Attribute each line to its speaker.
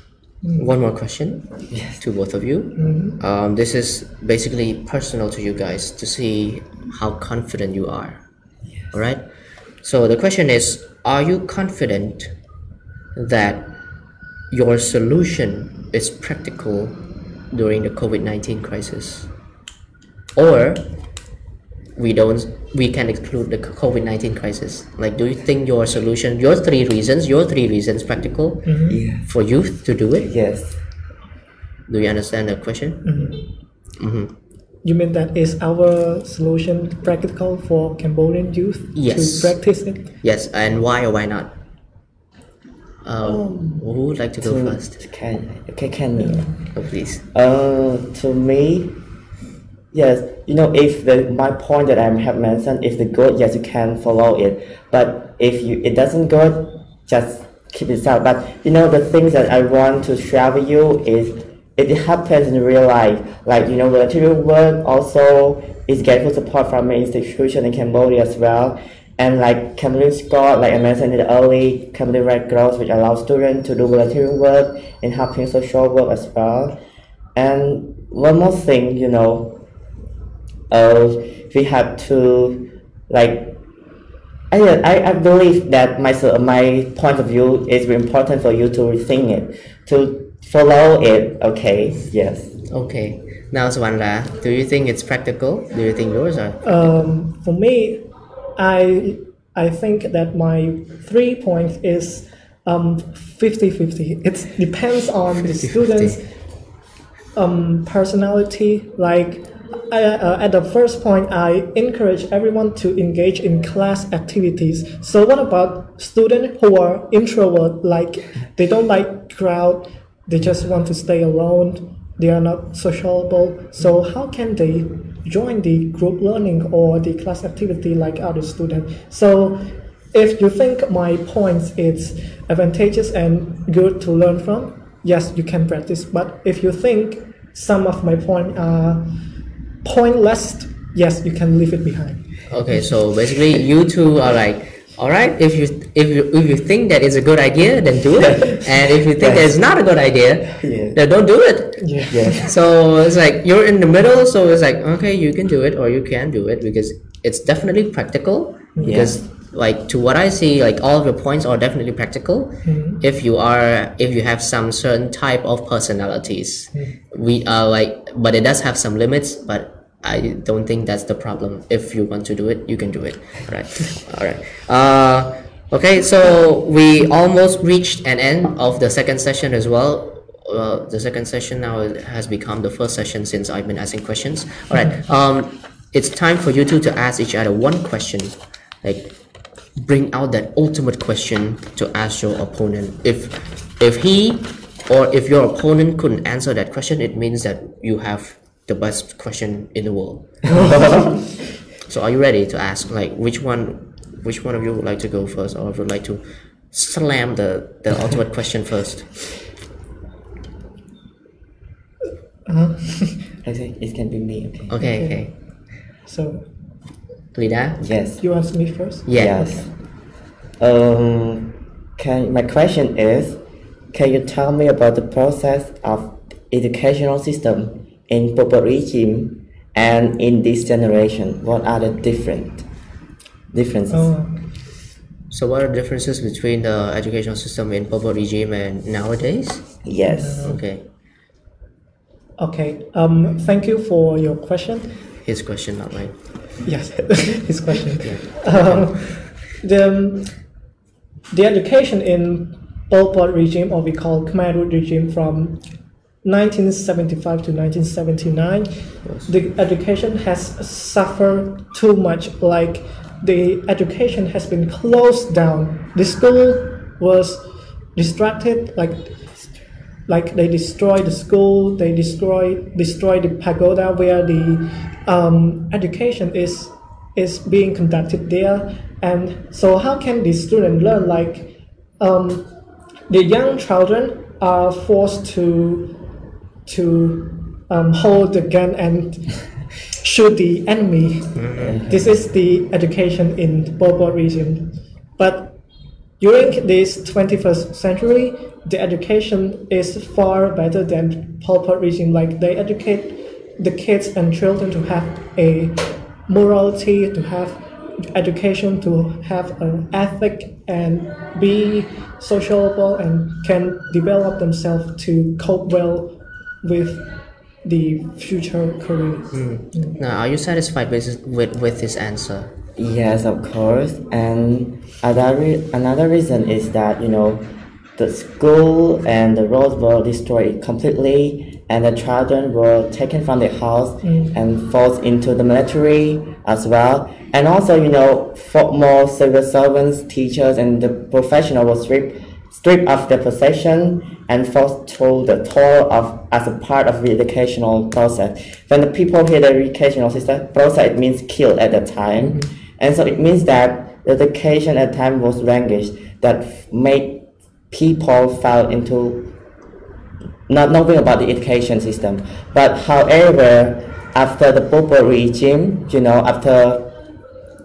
Speaker 1: one more question to both of you.
Speaker 2: Mhm.
Speaker 1: um, this is basically personal to you guys to see how confident you are. All right? So the question is are you confident that your solution is practical during the covid-19 crisis or we don't we can exclude the covid-19 crisis like do you think your solution your three reasons your three reasons practical
Speaker 2: Mhm.
Speaker 3: Yeah.
Speaker 1: for you to do it
Speaker 3: yes
Speaker 1: do you understand the question
Speaker 2: Mhm.
Speaker 1: hmm
Speaker 2: You mean that is our solution practical for Cambodian youth
Speaker 1: Yes.
Speaker 2: to practice it?
Speaker 1: yes and why or why not um, who would like to go
Speaker 3: to-
Speaker 1: first
Speaker 3: can okay can me
Speaker 1: oh, please
Speaker 3: Uh, to me, yes, you know, if the my point that I have mentioned, if the good, yes, you can follow it. But if you it doesn't go, just keep it out. But you know, the things that I want to share with you is it happens in real life. Like you know, volunteer work also is getting support from an institution in Cambodia as well. And like Cambodian Scott, like I mentioned it early, Cambodian Red Cross, which allows students to do volunteering work and helping social work as well. And one more thing, you know, uh, we have to like. I, I, I believe that my s- my point of view is very important for you to rethink it, to follow it. Okay. Yes.
Speaker 1: okay now Sovannara, do you think it's practical do you think yours are
Speaker 2: Um, for me, I I think that my three points is um 50-50. It depends on the
Speaker 1: 50-50.
Speaker 2: students' um, personality. Like I, uh, at the first point, I encourage everyone to engage in class activities. So what about students who are introvert? Like they don't like crowd. They just want to stay alone. They are not sociable. So how can they join the group learning or the class activity like other students? So if you think my points is advantageous and good to learn from, yes, you can practice. But if you think some of my point are pointless, yes, you can leave it behind.
Speaker 1: Okay, so basically you two are like, all right, if you if you if you think that is a good idea, then do it, and if you think that it's not a good idea,
Speaker 3: Yeah.
Speaker 1: then don't do it.
Speaker 2: Yeah.
Speaker 3: Yeah.
Speaker 1: So it's like you're in the middle, so it's like okay, you can do it or you can do it because it's definitely practical. yeah. Because like to what I see, like all of your points are definitely practical.
Speaker 2: Mhm.
Speaker 1: If you are if you have some certain type of personalities, we are like, but it does have some limits, but. I don't think that's the problem. If you want to do it, you can do it. All right. All right. Uh, okay, so we almost reached an end of the second session as well. Uh, the second session now has become the first session since I've been asking questions. All right. Um, it's time for you two to ask each other one question. Like, bring out that ultimate question to ask your opponent. If, if he or if your opponent couldn't answer that question, it means that you have the best question in the world. so are you ready to ask like which one which one of you would like to go first or would like to slam the, the ultimate question first?
Speaker 2: Uh-huh.
Speaker 3: I think it can be me. Okay.
Speaker 1: Okay, okay.
Speaker 2: So
Speaker 1: Lida?
Speaker 3: Yes.
Speaker 2: you ask me first.
Speaker 1: Yeah.
Speaker 3: Yes. Um, can my question is, can you tell me about the process of educational system in Pol Pot regime and in this generation? What are the different differences?
Speaker 2: Oh,
Speaker 1: So what are the differences between the educational system in Pol regime and nowadays?
Speaker 3: Yes.
Speaker 1: Okay.
Speaker 2: okay. Um, thank you for your question.
Speaker 1: His question, not mine.
Speaker 2: Yes, his question. Um, the, the education in Pol Pot regime, or we call Khmer Rouge regime, from 1975 to 1979, the education has suffered too much. Like the education has been closed down. The school was distracted. Like like they destroyed the school, they destroy destroy the pagoda where the um, education is is being conducted there. And so, how can the student learn? Like um, the young children are forced to to um, hold the gun and shoot the enemy. This is the education in the Pot region. But during this 21st century, the education is far better than Pol Pot regime. Like they educate the kids and children to have a morality, to have education, to have an ethic, and be sociable and can develop themselves to cope well with the future career.
Speaker 1: Now, are you satisfied with with, with his answer?
Speaker 3: Yes, of course. And another re- another reason is that you know the school and the roads were destroyed completely, and the children were taken from their house
Speaker 2: Mm.
Speaker 3: and forced into the military as well. And also, you know, for more civil servants, teachers, and the professional were stripped stripped of their possession and forced to the toil of as a part of the educational process. When the people hear the educational system process, it means killed at the time, mm-hmm. and so it means that the education at the time was language that made people fall into not knowing about the education system. But however, after the Pot regime, you know, after